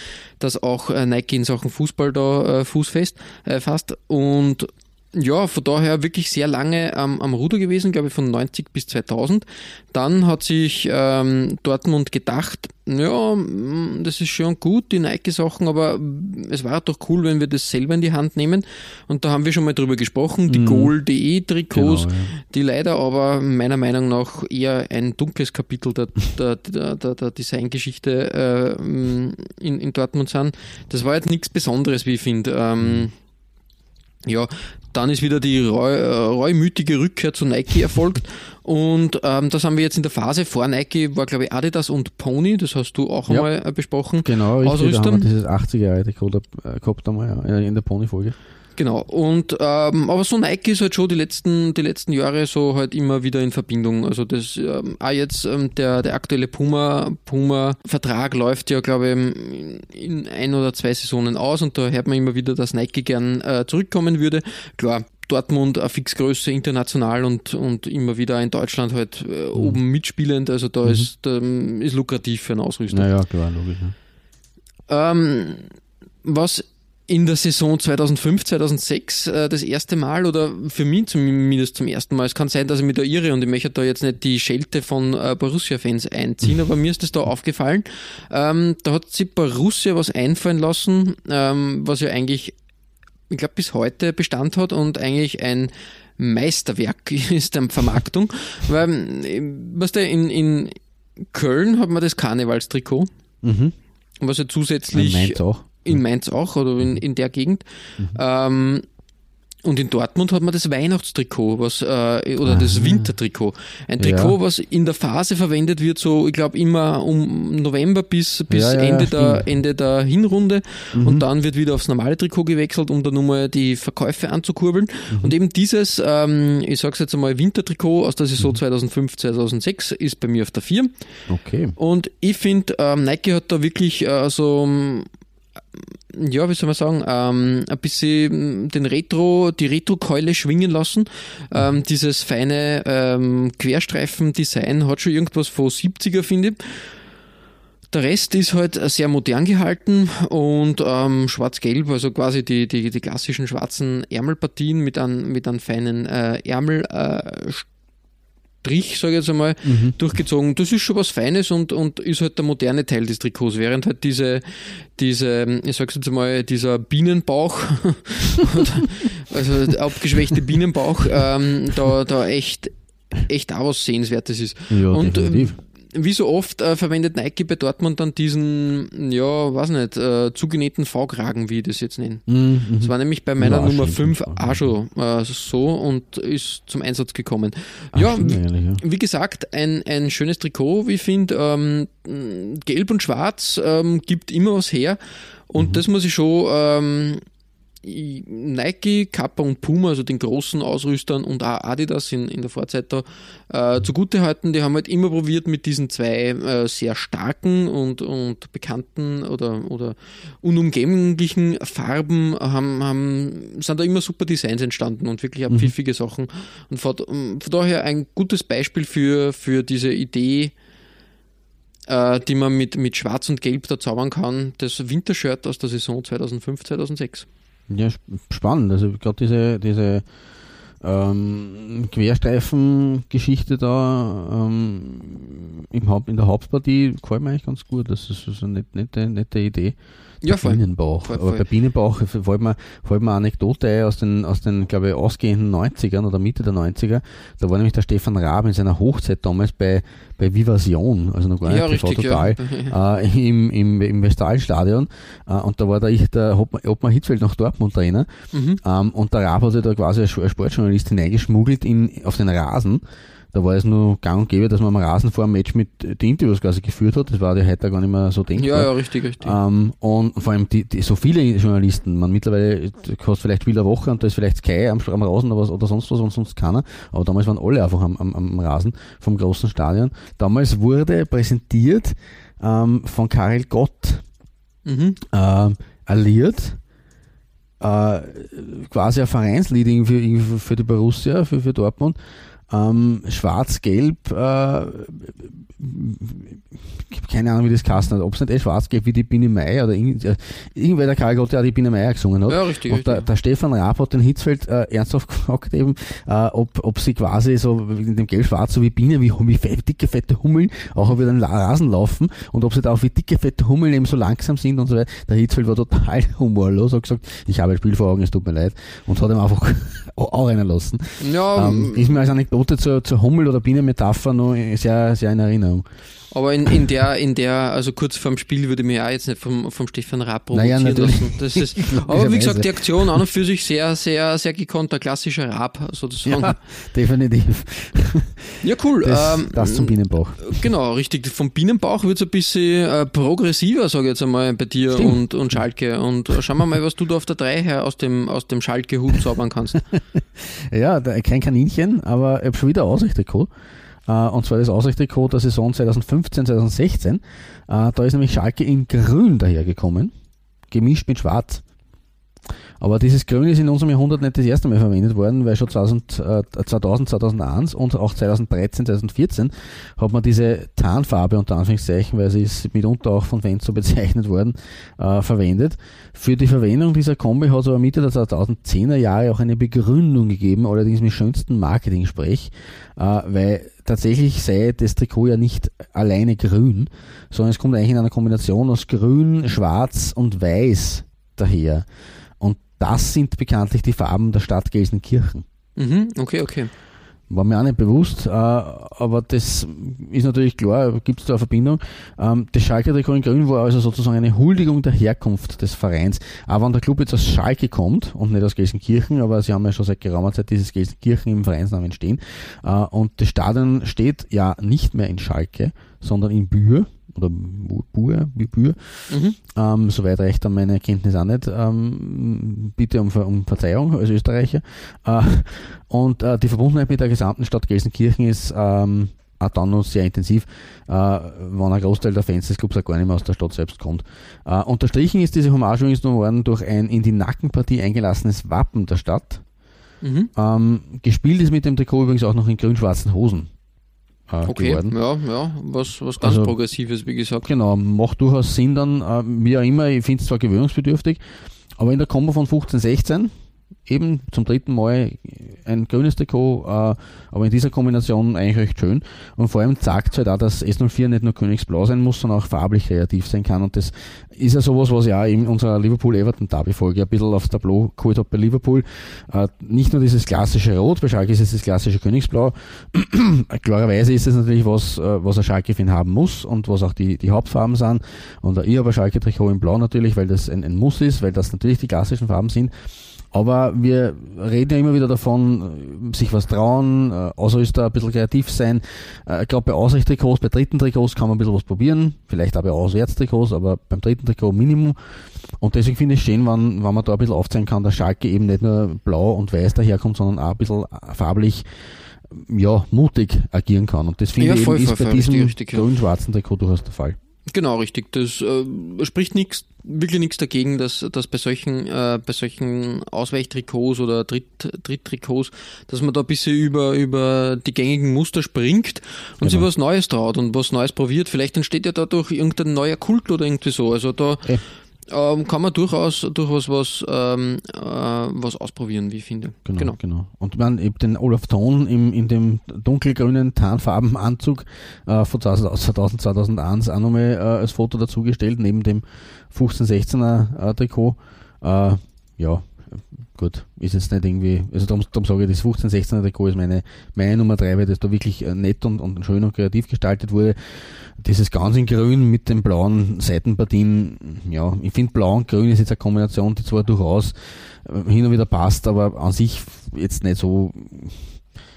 dass auch äh, Nike in Sachen Fußball da äh, Fuß fest äh, fasst und ja, von daher wirklich sehr lange ähm, am Ruder gewesen, glaube ich von 90 bis 2000. Dann hat sich ähm, Dortmund gedacht, ja, mm, das ist schon gut, die Nike-Sachen, aber es war doch cool, wenn wir das selber in die Hand nehmen. Und da haben wir schon mal drüber gesprochen, die mhm. Goal.de-Trikots, genau, ja. die leider aber meiner Meinung nach eher ein dunkles Kapitel der, der, der, der, der Designgeschichte äh, in, in Dortmund sind. Das war jetzt nichts Besonderes, wie ich finde. Ähm, ja, dann ist wieder die reu, äh, reumütige Rückkehr zu Nike erfolgt. Und ähm, das haben wir jetzt in der Phase vor Nike, war glaube ich Adidas und Pony, das hast du auch ja. einmal äh, besprochen. Genau, richtig, Ausrüster. da haben wir dieses 80er-Jahre äh, gehabt einmal in der Pony-Folge. Genau. Und ähm, aber so Nike ist halt schon die letzten, die letzten Jahre so halt immer wieder in Verbindung. Also das ähm, auch jetzt ähm, der, der aktuelle Puma, Puma Vertrag läuft ja, glaube ich, in ein oder zwei Saisonen aus und da hört man immer wieder, dass Nike gern äh, zurückkommen würde. Klar, Dortmund eine Fixgröße international und, und immer wieder in Deutschland halt äh, mhm. oben mitspielend. Also da mhm. ist, ähm, ist lukrativ für einen Ausrüster. Naja, klar, logisch. Ja. Ähm, was in der Saison 2005, 2006 äh, das erste Mal oder für mich zumindest zum ersten Mal. Es kann sein, dass ich mich da irre und ich möchte da jetzt nicht die Schelte von äh, Borussia-Fans einziehen, aber mir ist das da aufgefallen. Ähm, da hat sich Borussia was einfallen lassen, ähm, was ja eigentlich, ich glaube, bis heute Bestand hat und eigentlich ein Meisterwerk ist der Vermarktung. Weil, was der in, in Köln hat man das Karnevalstrikot, mhm. was ja zusätzlich. Mainz auch in Mainz auch oder in, in der Gegend. Mhm. Ähm, und in Dortmund hat man das Weihnachtstrikot, was äh, oder Aha. das Wintertrikot. Ein Trikot, ja. was in der Phase verwendet wird, so ich glaube immer um November bis, bis ja, ja, Ende, der, Ende der Hinrunde. Mhm. Und dann wird wieder aufs normale Trikot gewechselt, um dann nochmal die Verkäufe anzukurbeln. Mhm. Und eben dieses, ähm, ich sag's jetzt einmal, Wintertrikot aus der Saison mhm. 2005, 2006 ist bei mir auf der 4. Okay. Und ich finde, ähm, Nike hat da wirklich äh, so ja, wie soll man sagen, ähm, ein bisschen den Retro, die Retro-Keule schwingen lassen. Ähm, dieses feine ähm, Querstreifen-Design hat schon irgendwas von 70er, finde ich. Der Rest ist halt sehr modern gehalten und ähm, schwarz-gelb, also quasi die, die, die klassischen schwarzen Ärmelpartien mit einem mit einem feinen äh, Ärmel, äh, Strich, sage ich jetzt einmal, mhm. durchgezogen. Das ist schon was Feines und, und ist halt der moderne Teil des Trikots, während halt diese, diese ich sag's jetzt einmal, dieser Bienenbauch, also der abgeschwächte Bienenbauch, ähm, da, da echt, echt auch was Sehenswertes ist. Ja, und definitiv wie so oft äh, verwendet Nike bei Dortmund dann diesen, ja, weiß nicht, äh, zugenähten V-Kragen, wie ich das jetzt nenne. Mhm. Das war nämlich bei meiner ja, Nummer 5 auch schon äh, so und ist zum Einsatz gekommen. Ach, ja, ehrlich, ja, wie gesagt, ein, ein schönes Trikot, wie ich finde. Ähm, Gelb und Schwarz ähm, gibt immer was her und mhm. das muss ich schon ähm, Nike, Kappa und Puma, also den großen Ausrüstern und auch Adidas in, in der Vorzeit da äh, zugute halten. Die haben halt immer probiert mit diesen zwei äh, sehr starken und, und bekannten oder, oder unumgänglichen Farben haben, haben, sind da immer super Designs entstanden und wirklich auch mhm. pfiffige Sachen. Und von, von daher ein gutes Beispiel für, für diese Idee, äh, die man mit, mit Schwarz und Gelb da zaubern kann, das Wintershirt aus der Saison 2005, 2006. Ja, spannend. Also gerade diese, diese ähm, Querstreifen-Geschichte da ähm, im Haupt, in der Hauptpartie gefällt mir eigentlich ganz gut. Das ist so eine nette, nette Idee. Ja, voll. Bienenbauch. Voll, voll. Aber bei Bienenbauch fällt mir, fällt mir eine Anekdote ein aus den, aus den, glaube ich, ausgehenden 90ern oder Mitte der 90er. Da war nämlich der Stefan Raab in seiner Hochzeit damals bei, bei Vivasion, also noch gar nicht ja, richtig, total, ja. äh, im, im, im Westfalenstadion. Äh, und da war da ich, der Obmann Hitzfeld nach Dortmund Trainer. Mhm. Ähm, und der Raab hat sich da quasi als Sportjournalist hineingeschmuggelt in, auf den Rasen da war es nur gang und gäbe, dass man am Rasen vor dem Match mit die Interviews quasi geführt hat. Das war ja heute gar nicht mehr so denkbar. Ja, ja, richtig, richtig. Ähm, und vor allem die, die, so viele Journalisten, man mittlerweile kostet vielleicht Spiel der Woche und da ist vielleicht Sky am, am Rasen oder, oder sonst was und sonst keiner. Aber damals waren alle einfach am, am, am Rasen vom großen Stadion. Damals wurde präsentiert ähm, von Karel Gott mhm. äh, alliert äh, quasi ein Vereinsleading für, für die Borussia, für, für Dortmund ähm, Schwarz-Gelb, äh, keine Ahnung, wie das Kasten hat, ob es nicht eh schwarz-gelb wie die Biene Meier oder irgend, äh, irgendwer der Karl Gott, der die Biene Meier gesungen hat. Ja, richtig. Und richtig. Der, der, Stefan Raab hat den Hitzfeld äh, ernsthaft gefragt, eben, äh, ob, ob sie quasi so in dem Gelb-Schwarz so wie Bienen, wie, wie dicke, fette Hummeln auch über den Rasen laufen und ob sie da auch wie dicke, fette Hummeln eben so langsam sind und so weiter. Der Hitzfeld war total humorlos, hat gesagt, ich habe ein Spiel vor Augen, es tut mir leid und hat ihm einfach auch rennen lassen. Ja, ähm, ist mir als Anekdote zur, zur Hummel- oder Bienenmetapher noch sehr, sehr in Erinnerung. Aber in, in der, in der, also kurz vorm Spiel würde mir auch jetzt nicht vom, vom Stefan Raab provozieren naja, lassen. Das ist, aber wie gesagt, die Aktion an und für sich sehr, sehr, sehr gekonnter, klassischer Raab sozusagen. Ja, definitiv. Ja, cool. Das, ähm, das zum Bienenbauch. Genau, richtig. Vom Bienenbauch wird es ein bisschen äh, progressiver, sage ich jetzt einmal, bei dir und, und Schalke. Und äh, schauen wir mal, was du da auf der 3 her aus dem, aus dem Schalke-Hut zaubern kannst. ja, kein Kaninchen, aber ich habe schon wieder Aussichttrikot. Äh, und zwar das Ausrichtrikot der Saison 2015, 2016. Äh, da ist nämlich Schalke in Grün dahergekommen, gemischt mit Schwarz. Aber dieses Grün ist in unserem Jahrhundert nicht das erste Mal verwendet worden, weil schon 2000, äh, 2000 2001 und auch 2013, 2014 hat man diese Tarnfarbe unter Anführungszeichen, weil sie ist mitunter auch von Fans so bezeichnet worden, äh, verwendet. Für die Verwendung dieser Kombi hat es aber Mitte der 2010er Jahre auch eine Begründung gegeben, allerdings mit schönsten Marketing-Sprech, äh, weil tatsächlich sei das Trikot ja nicht alleine grün, sondern es kommt eigentlich in einer Kombination aus grün, schwarz und weiß daher. Das sind bekanntlich die Farben der Stadt Gelsenkirchen. Mhm, okay, okay. War mir auch nicht bewusst, äh, aber das ist natürlich klar, gibt es da eine Verbindung. Ähm, das Schalke Trikot in Grün war also sozusagen eine Huldigung der Herkunft des Vereins. Aber wenn der Club jetzt aus Schalke kommt und nicht aus Gelsenkirchen, aber sie haben ja schon seit geraumer Zeit dieses Gelsenkirchen im Vereinsnamen stehen. Äh, und das Stadion steht ja nicht mehr in Schalke, sondern in Bühr oder Buhr, Bühr. Mhm. Ähm, soweit reicht dann meine Kenntnis auch nicht. Ähm, bitte um, um, Verzeihung als Österreicher. Äh, und äh, die Verbundenheit mit der gesamten Stadt Gelsenkirchen ist ähm, auch dann noch sehr intensiv, äh, wenn ein Großteil der Fans des Clubs auch gar nicht mehr aus der Stadt selbst kommt. Äh, unterstrichen ist diese Hommage übrigens nur worden durch ein in die Nackenpartie eingelassenes Wappen der Stadt. Mhm. Ähm, gespielt ist mit dem Trikot übrigens auch noch in grün-schwarzen Hosen äh, okay, geworden. Ja, ja, was, was ganz also, Progressives, wie gesagt. Genau, macht durchaus Sinn dann, äh, wie auch immer, ich finde es zwar gewöhnungsbedürftig, aber in der Kombo von 15, 16 eben zum dritten Mal ein grünes Trikot, äh, aber in dieser Kombination eigentlich recht schön. Und vor allem zeigt es halt auch, dass S04 nicht nur Königsblau sein muss, sondern auch farblich kreativ sein kann. Und das ist ja sowas, was ich auch in unserer Liverpool-Everton-Derby-Folge ein bisschen aufs Tableau geholt habe bei Liverpool. Äh, nicht nur dieses klassische Rot, bei Schalke ist es das klassische Königsblau. Klarerweise ist es natürlich was, äh, was ein Schalke-Fan haben muss und was auch die, die Hauptfarben sind. Und ich habe ein Schalke-Trikot in Blau natürlich, weil das ein, ein Muss ist, weil das natürlich die klassischen Farben sind. Aber wir reden ja immer wieder davon, sich was trauen, äh, Ausrüster ein bisschen kreativ sein. Äh, ich glaube, bei Ausrichttrikots, bei dritten Trikots kann man ein bisschen was probieren, vielleicht auch bei Auswärtstrikots, aber beim dritten Trikot Minimum. Und deswegen finde ich es schön, wenn, wenn man da ein bisschen aufzeigen kann, dass Schalke eben nicht nur blau und weiß daherkommt, sondern auch ein bisschen farblich ja, mutig agieren kann. Und das finde Ja, ich voll, eben ist voll, bei voll, diesem grün-schwarzen Trikot durchaus der Fall. Genau, richtig. Das äh, spricht nichts, wirklich nichts dagegen, dass, dass bei solchen, äh, bei solchen Ausweichtrikots oder Dritt, Dritttrikots, dass man da ein bisschen über, über die gängigen Muster springt und sich Genau. was Neues traut und was Neues probiert. Vielleicht entsteht ja dadurch irgendein neuer Kult oder irgendwie so. Also da Eh. Ähm, kann man durchaus, durchaus was, ähm, äh, was ausprobieren, wie ich finde. Genau, genau. Und man eben den Olaf Thon im, in dem dunkelgrünen Tarnfarbenanzug äh, von 2000, 2000, 2001 auch nochmal äh, als Foto dazugestellt, neben dem 15-16er äh, Trikot. Äh, ja, gut, ist jetzt nicht irgendwie, also darum, darum sage ich, das 15-16er Trikot ist meine, meine Nummer 3, weil das da wirklich äh, nett und, und schön und kreativ gestaltet wurde. Dieses ganz in grün mit den blauen Seitenpartien, ja, ich finde blau und grün ist jetzt eine Kombination, die zwar durchaus äh, hin und wieder passt, aber an sich jetzt nicht so